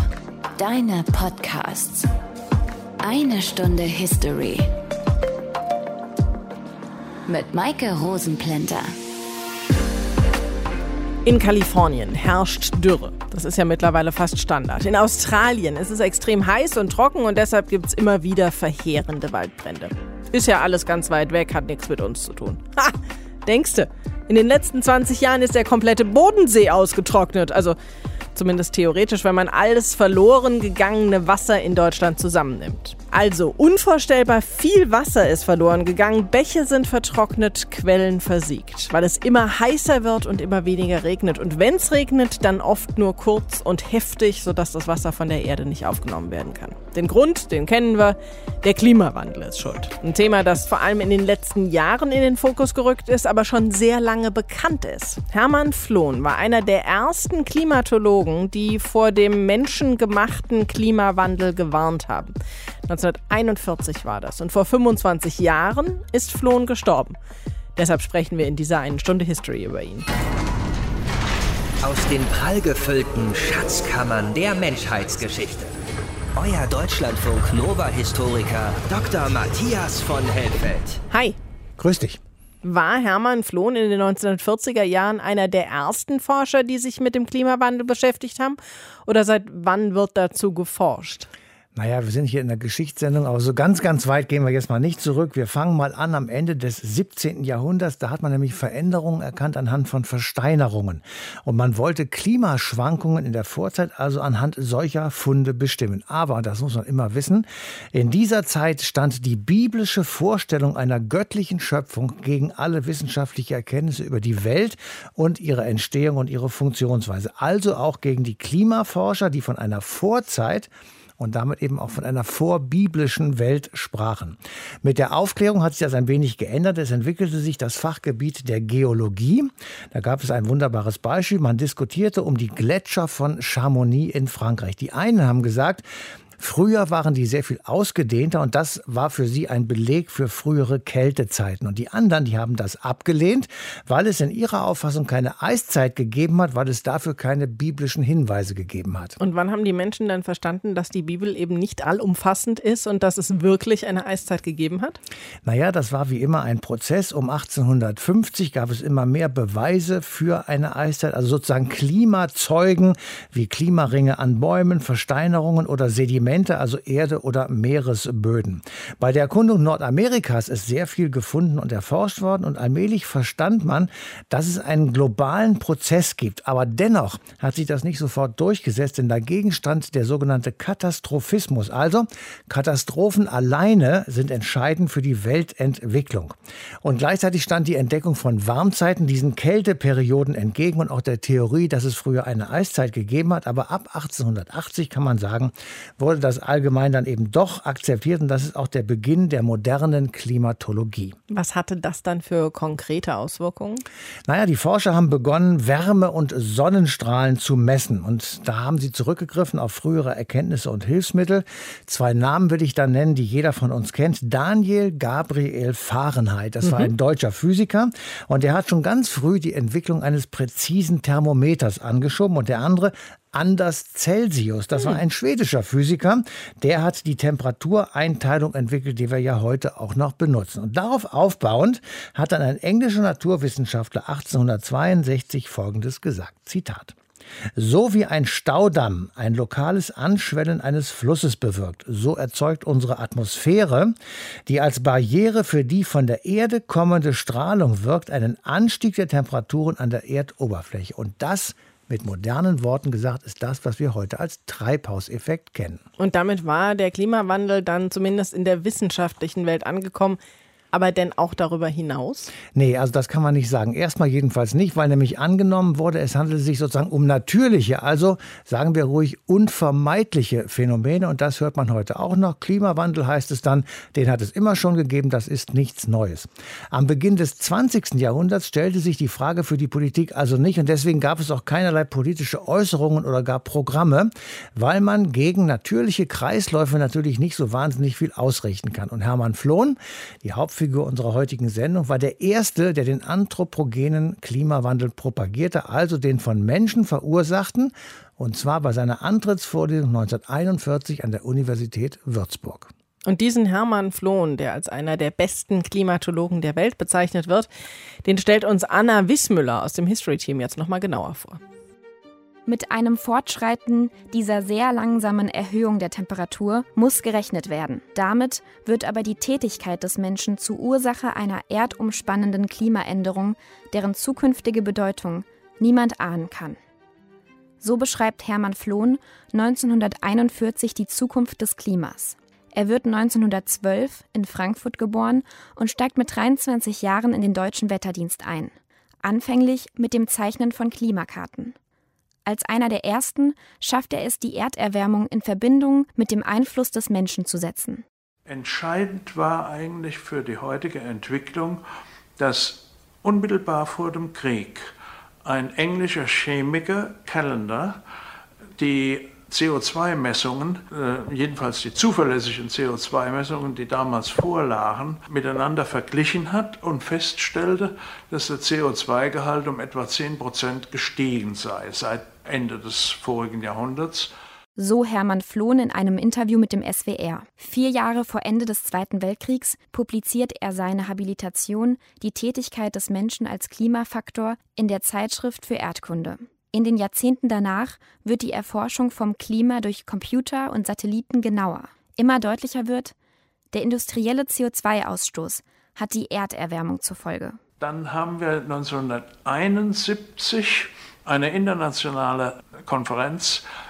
Deine Podcasts. Eine Stunde History. Mit Maike Rosenplanter. In Kalifornien herrscht Dürre. Das ist ja mittlerweile fast Standard. In Australien ist es extrem heiß und trocken und deshalb gibt es immer wieder verheerende Waldbrände. Ist ja alles ganz weit weg, hat nichts mit uns zu tun. Ha! Denkste, in den letzten 20 Jahren ist der komplette Bodensee ausgetrocknet. Also zumindest theoretisch, wenn man alles verloren gegangene Wasser in Deutschland zusammennimmt. Also unvorstellbar viel Wasser ist verloren gegangen, Bäche sind vertrocknet, Quellen versiegt, weil es immer heißer wird und immer weniger regnet. Und wenn es regnet, dann oft nur kurz und heftig, sodass das Wasser von der Erde nicht aufgenommen werden kann. Den Grund, den kennen wir, der Klimawandel ist schuld. Ein Thema, das vor allem in den letzten Jahren in den Fokus gerückt ist, aber schon sehr lange bekannt ist. Hermann Flohn war einer der ersten Klimatologen, die vor dem menschengemachten Klimawandel gewarnt haben. 1941 war das. Und vor 25 Jahren ist Flohn gestorben. Deshalb sprechen wir in dieser einen Stunde History über ihn. Aus den prallgefüllten Schatzkammern der Menschheitsgeschichte. Euer Deutschlandfunk Nova-Historiker Dr. Matthias von Helfeld. Hi. Grüß dich. War Hermann Flohn in den 1940er Jahren einer der ersten Forscher, die sich mit dem Klimawandel beschäftigt haben? Oder seit wann wird dazu geforscht? Naja, wir sind hier in der Geschichtssendung, aber so ganz, ganz weit gehen wir jetzt mal nicht zurück. Wir fangen mal an am Ende des 17. Jahrhunderts. Da hat man nämlich Veränderungen erkannt anhand von Versteinerungen. Und man wollte Klimaschwankungen in der Vorzeit also anhand solcher Funde bestimmen. Aber, das muss man immer wissen, in dieser Zeit stand die biblische Vorstellung einer göttlichen Schöpfung gegen alle wissenschaftliche Erkenntnisse über die Welt und ihre Entstehung und ihre Funktionsweise. Also auch gegen die Klimaforscher, die von einer Vorzeit und damit eben auch von einer vorbiblischen Welt sprachen. Mit der Aufklärung hat sich das ein wenig geändert. Es entwickelte sich das Fachgebiet der Geologie. Da gab es ein wunderbares Beispiel. Man diskutierte um die Gletscher von Chamonix in Frankreich. Die einen haben gesagt, Früher waren die sehr viel ausgedehnter und das war für sie ein Beleg für frühere Kältezeiten. Und die anderen, die haben das abgelehnt, weil es in ihrer Auffassung keine Eiszeit gegeben hat, weil es dafür keine biblischen Hinweise gegeben hat. Und wann haben die Menschen dann verstanden, dass die Bibel eben nicht allumfassend ist und dass es wirklich eine Eiszeit gegeben hat? Naja, das war wie immer ein Prozess. Um 1850 gab es immer mehr Beweise für eine Eiszeit, also sozusagen Klimazeugen wie Klimaringe an Bäumen, Versteinerungen oder Sedimente Sedimente, also Erde- oder Meeresböden. Bei der Erkundung Nordamerikas ist sehr viel gefunden und erforscht worden und allmählich verstand man, dass es einen globalen Prozess gibt. Aber dennoch hat sich das nicht sofort durchgesetzt, denn dagegen stand der sogenannte Katastrophismus. Also Katastrophen alleine sind entscheidend für die Weltentwicklung. Und gleichzeitig stand die Entdeckung von Warmzeiten diesen Kälteperioden entgegen und auch der Theorie, dass es früher eine Eiszeit gegeben hat. Aber ab 1880 kann man sagen, wurde das allgemein dann eben doch akzeptiert und das ist auch der Beginn der modernen Klimatologie. Was hatte das dann für konkrete Auswirkungen? Naja, die Forscher haben begonnen, Wärme und Sonnenstrahlen zu messen und da haben sie zurückgegriffen auf frühere Erkenntnisse und Hilfsmittel. Zwei Namen will ich da nennen, die jeder von uns kennt. Daniel Gabriel Fahrenheit, das war mhm. ein deutscher Physiker und der hat schon ganz früh die Entwicklung eines präzisen Thermometers angeschoben und der andere Anders Celsius. Das war hm. ein schwedischer Physiker. Der hat die Temperatureinteilung entwickelt, die wir ja heute auch noch benutzen. Und darauf aufbauend hat dann ein englischer Naturwissenschaftler 1862 Folgendes gesagt. Zitat. So wie ein Staudamm ein lokales Anschwellen eines Flusses bewirkt, so erzeugt unsere Atmosphäre, die als Barriere für die von der Erde kommende Strahlung wirkt, einen Anstieg der Temperaturen an der Erdoberfläche. Und das mit modernen Worten gesagt, ist das, was wir heute als Treibhauseffekt kennen. Und damit war der Klimawandel dann zumindest in der wissenschaftlichen Welt angekommen. Aber denn auch darüber hinaus? Nee, also das kann man nicht sagen. Erstmal jedenfalls nicht, weil nämlich angenommen wurde, es handelt sich sozusagen um natürliche, also sagen wir ruhig unvermeidliche Phänomene. Und das hört man heute auch noch. Klimawandel heißt es dann, den hat es immer schon gegeben, das ist nichts Neues. Am Beginn des 20. Jahrhunderts stellte sich die Frage für die Politik also nicht. Und deswegen gab es auch keinerlei politische Äußerungen oder gar Programme, weil man gegen natürliche Kreisläufe natürlich nicht so wahnsinnig viel ausrichten kann. Und Hermann Flohn, die Hauptfigur Hauptfigur unserer heutigen Sendung, war der erste, der den anthropogenen Klimawandel propagierte, also den von Menschen verursachten, und zwar bei seiner Antrittsvorlesung 1941 an der Universität Würzburg. Und diesen Hermann Flohn, der als einer der besten Klimatologen der Welt bezeichnet wird, den stellt uns Anna Wissmüller aus dem History Team jetzt nochmal genauer vor. Mit einem Fortschreiten dieser sehr langsamen Erhöhung der Temperatur muss gerechnet werden. Damit wird aber die Tätigkeit des Menschen zu Ursache einer erdumspannenden Klimaänderung, deren zukünftige Bedeutung niemand ahnen kann. So beschreibt Hermann Flohn 1941 die Zukunft des Klimas. Er wird 1912 in Frankfurt geboren und steigt mit 23 Jahren in den deutschen Wetterdienst ein. Anfänglich mit dem Zeichnen von Klimakarten. Als einer der ersten schafft er es, die Erderwärmung in Verbindung mit dem Einfluss des Menschen zu setzen. Entscheidend war eigentlich für die heutige Entwicklung, dass unmittelbar vor dem Krieg ein englischer Chemiker, Callender, die CO2-Messungen, äh, jedenfalls die zuverlässigen CO2-Messungen, die damals vorlagen, miteinander verglichen hat und feststellte, dass der CO2-Gehalt um etwa 10 Prozent gestiegen sei seit Ende des vorigen Jahrhunderts. So Hermann Flohn in einem Interview mit dem SWR. Vier Jahre vor Ende des Zweiten Weltkriegs publiziert er seine Habilitation Die Tätigkeit des Menschen als Klimafaktor in der Zeitschrift für Erdkunde. In den Jahrzehnten danach wird die Erforschung vom Klima durch Computer und Satelliten genauer. Immer deutlicher wird, der industrielle CO2-Ausstoß hat die Erderwärmung zur Folge. Dann haben wir 1971 eine internationale Konferenz